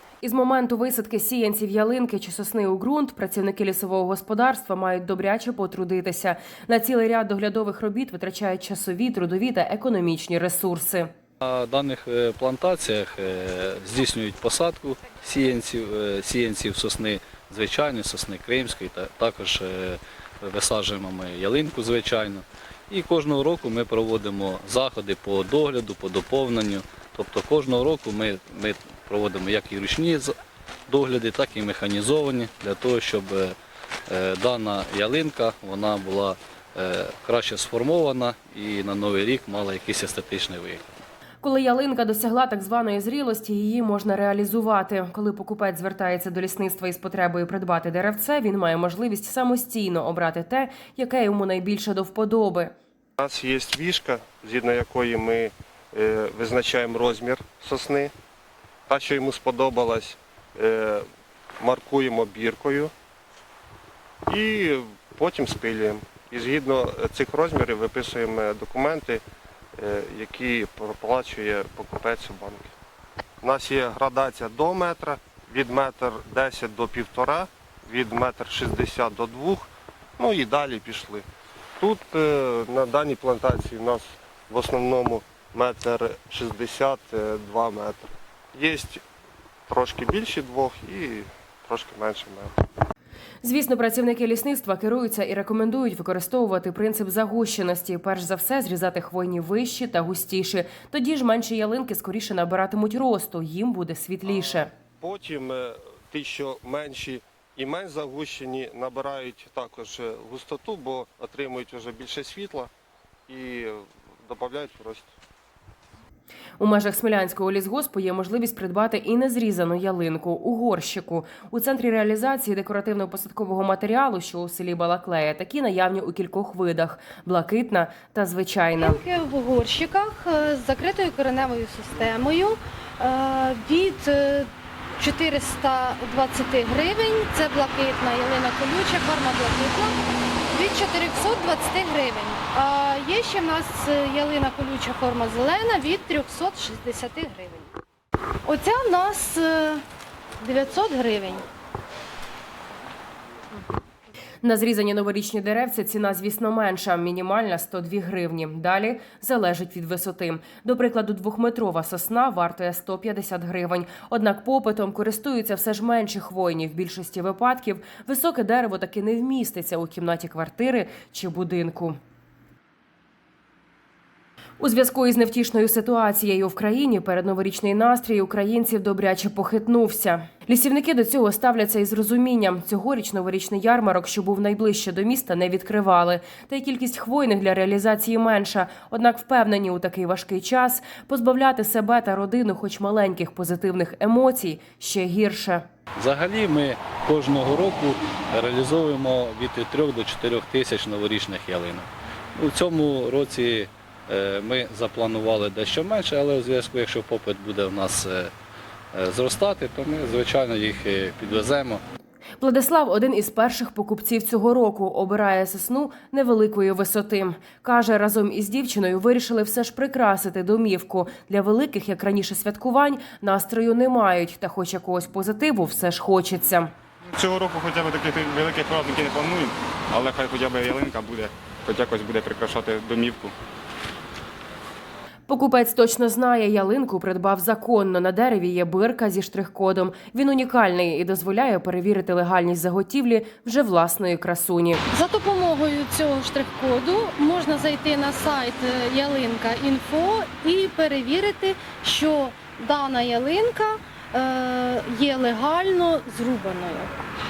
Із моменту висадки сіянців ялинки чи сосни у ґрунт працівники лісового господарства мають добряче потрудитися. На цілий ряд доглядових робіт витрачають часові, трудові та економічні ресурси. На даних е, плантаціях е, здійснюють посадку сіянців, е, сіянців сосни звичайної, сосни кримської, та також е, висаджуємо ми ялинку звичайно. І кожного року ми проводимо заходи по догляду, по доповненню. Тобто кожного року ми, ми проводимо як і ручні догляди, так і механізовані для того, щоб е, е, дана ялинка вона була е, краще сформована і на новий рік мала якийсь естетичний вигляд. Коли ялинка досягла так званої зрілості, її можна реалізувати. Коли покупець звертається до лісництва із потребою придбати деревце, він має можливість самостійно обрати те, яке йому найбільше до вподоби. У нас є вішка, згідно якої ми е, визначаємо розмір сосни. Та, що йому сподобалась, е, маркуємо біркою і потім спилюємо. І згідно цих розмірів виписуємо документи, е, які проплачує покупець у банку. У нас є градація до метра, від метр 10 до півтора, від метр 60 до 2, ну і далі пішли. Тут е, на даній плантації у нас в основному метр 62 метри. Є трошки більші двох і трошки менше метр. Звісно, працівники лісництва керуються і рекомендують використовувати принцип загущеності. Перш за все, зрізати хвойні вищі та густіші. Тоді ж менші ялинки скоріше набиратимуть росту, їм буде світліше. Потім е, ті, що менші і менш загущені, набирають також е, густоту, бо отримують вже більше світла і додають рост. У межах Смілянського лісгоспу є можливість придбати і незрізану ялинку у горщику. У центрі реалізації декоративно-посадкового матеріалу, що у селі Балаклея, такі наявні у кількох видах: блакитна та звичайна. В горщиках е, з закритою кореневою системою е, від е, 420 гривень. Це блакитна ялина колюча, форма блакитна. Від 420 гривень. А є ще в нас е, ялина колюча форма зелена від 360 гривень. Оця в нас е, 900 гривень. На зрізані новорічні деревця ціна, звісно, менша, мінімальна 102 гривні. Далі залежить від висоти. До прикладу, двохметрова сосна вартує 150 гривень. Однак попитом користуються все ж менші хвойні. В більшості випадків високе дерево таки не вміститься у кімнаті квартири чи будинку. У зв'язку із невтішною ситуацією в країні передноворічний настрій українців добряче похитнувся. Лісівники до цього ставляться із розумінням. Цьогоріч новорічний ярмарок, що був найближче до міста, не відкривали. Та й кількість хвойних для реалізації менша. Однак впевнені у такий важкий час позбавляти себе та родину, хоч маленьких позитивних емоцій, ще гірше. Взагалі ми кожного року реалізовуємо від 3 до 4 тисяч новорічних ялинок. У цьому році ми запланували дещо менше, але у зв'язку, якщо попит буде в нас е, е, зростати, то ми, звичайно, їх е, підвеземо. Владислав один із перших покупців цього року. Обирає сосну невеликої висоти. Каже, разом із дівчиною вирішили все ж прикрасити домівку. Для великих, як раніше, святкувань настрою не мають, та хоч якогось позитиву все ж хочеться. Цього року хоча б таких великих праздників не плануємо, але хай хоча б ялинка буде, хоч якось буде прикрашати домівку. Покупець точно знає, ялинку придбав законно. На дереві є бирка зі штрих-кодом. Він унікальний і дозволяє перевірити легальність заготівлі вже власної красуні. За допомогою цього штрих-коду можна зайти на сайт е, ялинка.інфо і перевірити, що дана ялинка е, є легально зрубаною.